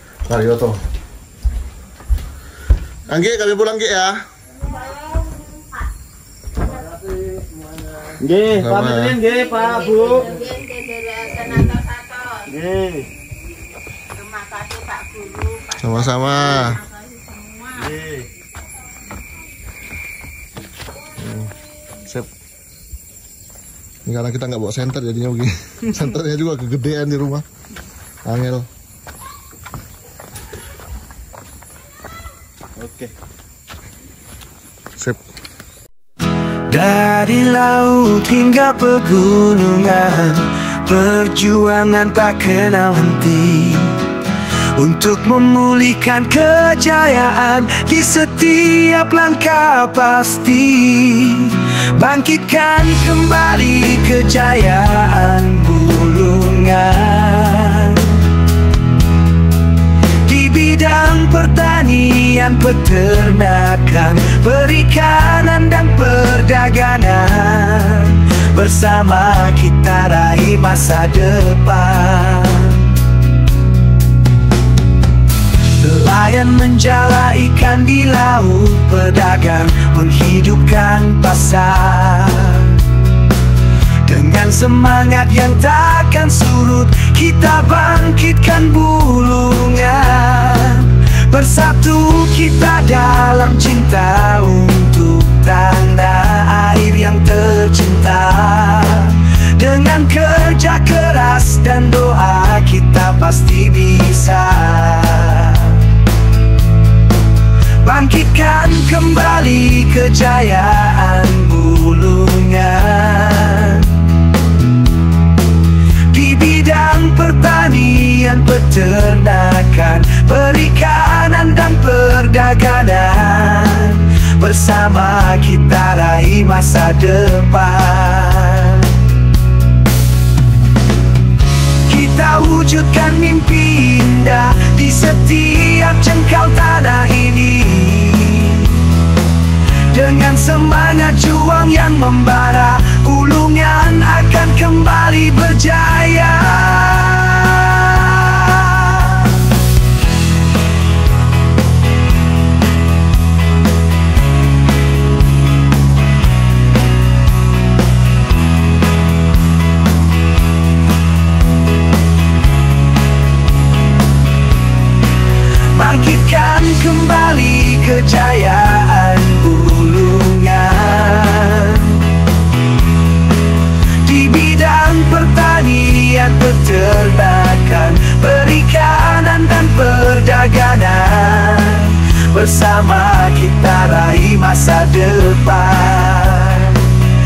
Karyoto. Anggi kami pulang Gi ya. Nggih, pamitin nggih Pak Bu. Nggih, nggih, dari Asan Antos Atos. Nggih. Terima kasih Pak Sama-sama. Hmm, Sip. Ini karena kita nggak bawa senter jadinya begini. Senternya juga kegedean di rumah. Angel. Oke. Sip. Dari laut hingga pegunungan Perjuangan tak kenal henti Untuk memulihkan kejayaan Di setiap langkah pasti. Bangkitkan kembali kejayaan bulungan. Di bidang pertanian, peternakan, perikanan dan perdagangan. Bersama kita raih masa depan Nelayan menjala ikan di laut Pedagang menghidupkan pasar. Dengan semangat yang takkan surut Kita bangkitkan bulungan. Bersatu kita dalam cinta Untuk tanah air yang tercinta. Dengan kerja keras dan doa Kita pasti bisa Bangkitkan kembali kejayaan bulungan Di bidang pertanian, peternakan, perikanan dan perdagangan. Bersama kita raih masa depan wujudkan mimpi indah di setiap jengkal tanah ini. Dengan semangat juang yang membara Ulungan akan kembali berjaya Bangkitkan kembali kejayaan bulungan Di bidang pertanian, peternakan, perikanan dan perdagangan. Bersama kita raih masa depan.